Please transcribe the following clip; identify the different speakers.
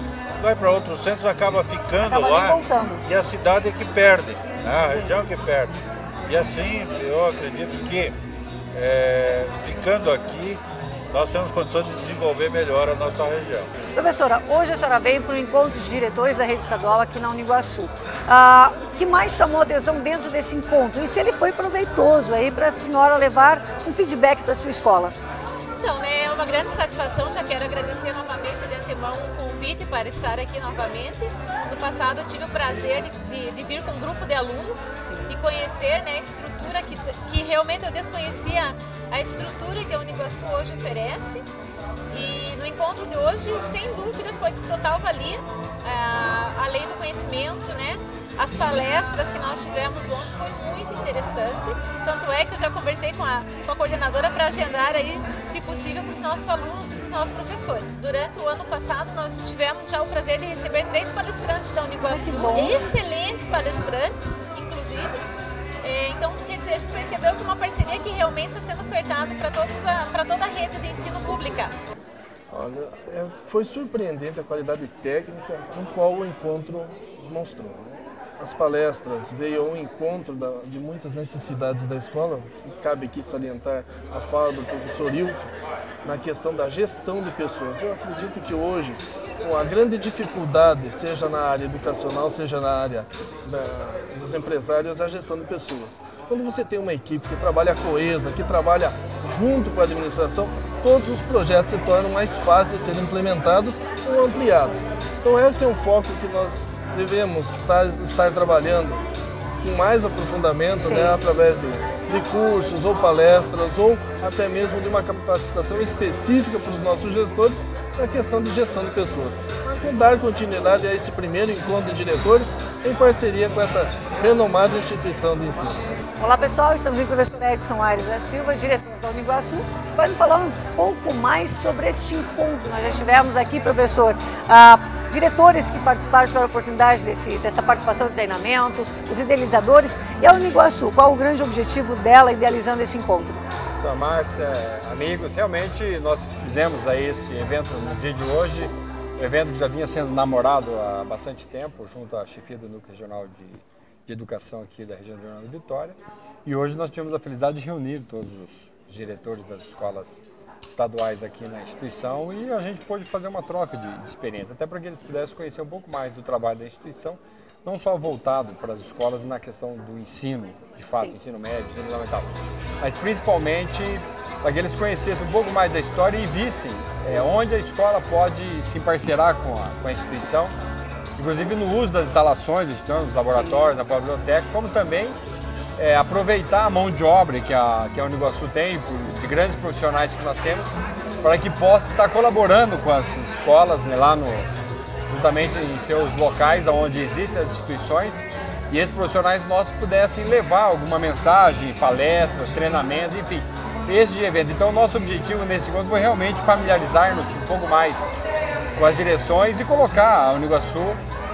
Speaker 1: vai para outros centros, acaba ficando
Speaker 2: acaba
Speaker 1: lá e a cidade é que perde, né? a região que perde. E assim, eu acredito que é, ficando aqui, nós temos condições de desenvolver melhor a nossa região.
Speaker 2: Professora, hoje a senhora veio para o encontro de diretores da rede estadual aqui na Uniguaçu. Ah, o que mais chamou adesão dentro desse encontro? E se ele foi proveitoso aí para a senhora levar um feedback da sua escola?
Speaker 3: Então, né, uma grande satisfação, já quero agradecer novamente de antemão o convite para estar aqui novamente. No passado eu tive o prazer de, de, de vir com um grupo de alunos Sim. e conhecer né, a estrutura que, que realmente eu desconhecia, a estrutura que a Uniguaçu hoje oferece. E no encontro de hoje, sem dúvida, foi total valia, a, a lei do conhecimento, né? As palestras que nós tivemos ontem foi muito interessante, tanto é que eu já conversei com a, com a coordenadora para agendar aí, se possível, para os nossos alunos e para os nossos professores. Durante o ano passado, nós tivemos já o prazer de receber três palestrantes da Uniguaçu, excelentes palestrantes, inclusive. É, então, quer dizer, a gente percebeu que uma parceria que realmente está sendo ofertada para toda a rede de ensino pública.
Speaker 4: Olha, é, foi surpreendente a qualidade técnica com qual o encontro mostrou. Né? As palestras veio ao encontro da, de muitas necessidades da escola, e cabe aqui salientar a fala do professor Hilton na questão da gestão de pessoas. Eu acredito que hoje a grande dificuldade, seja na área educacional, seja na área da, dos empresários, é a gestão de pessoas. Quando você tem uma equipe que trabalha coesa, que trabalha junto com a administração, todos os projetos se tornam mais fáceis de serem implementados ou ampliados. Então esse é um foco que nós devemos estar, estar trabalhando com mais aprofundamento, né, através de, de cursos ou palestras ou até mesmo de uma capacitação específica para os nossos gestores na questão de gestão de pessoas. Para dar continuidade a esse primeiro encontro de diretores em parceria com essa renomada instituição de ensino.
Speaker 2: Olá pessoal, estamos com o professor Edson Aires da Silva, diretor da Uniguaçu, para nos falar um pouco mais sobre este encontro. Nós já estivemos aqui, professor, ah, diretores que participaram tiveram a oportunidade desse, dessa participação de treinamento, os idealizadores e a Uniguaçu. Qual o grande objetivo dela idealizando esse encontro?
Speaker 5: Sou Márcia, amigos, realmente nós fizemos aí este evento no dia de hoje, evento que já vinha sendo namorado há bastante tempo, junto à chefia do Núcleo Regional de, de Educação aqui da região de Jornal de Vitória. E hoje nós tivemos a felicidade de reunir todos os diretores das escolas estaduais aqui na instituição e a gente pôde fazer uma troca de, experiência, até para que eles pudessem conhecer um pouco mais do trabalho da instituição, não só voltado para as escolas na questão do ensino, de fato, Sim. ensino médio, ensino fundamental, mas principalmente para que eles conhecessem um pouco mais da história e vissem é, onde a escola pode se parcerar com a, com a instituição, inclusive no uso das instalações, dos laboratórios, Sim. na biblioteca, como também é, aproveitar a mão de obra que a, que a Uniguaçu tem, de grandes profissionais que nós temos, para que possa estar colaborando com as escolas né, lá no, justamente em seus locais onde existem as instituições e esses profissionais nossos pudessem levar alguma mensagem, palestras, treinamentos, enfim, esse evento. Então, nosso objetivo nesse encontro foi realmente familiarizar-nos um pouco mais com as direções e colocar a Uniguaçu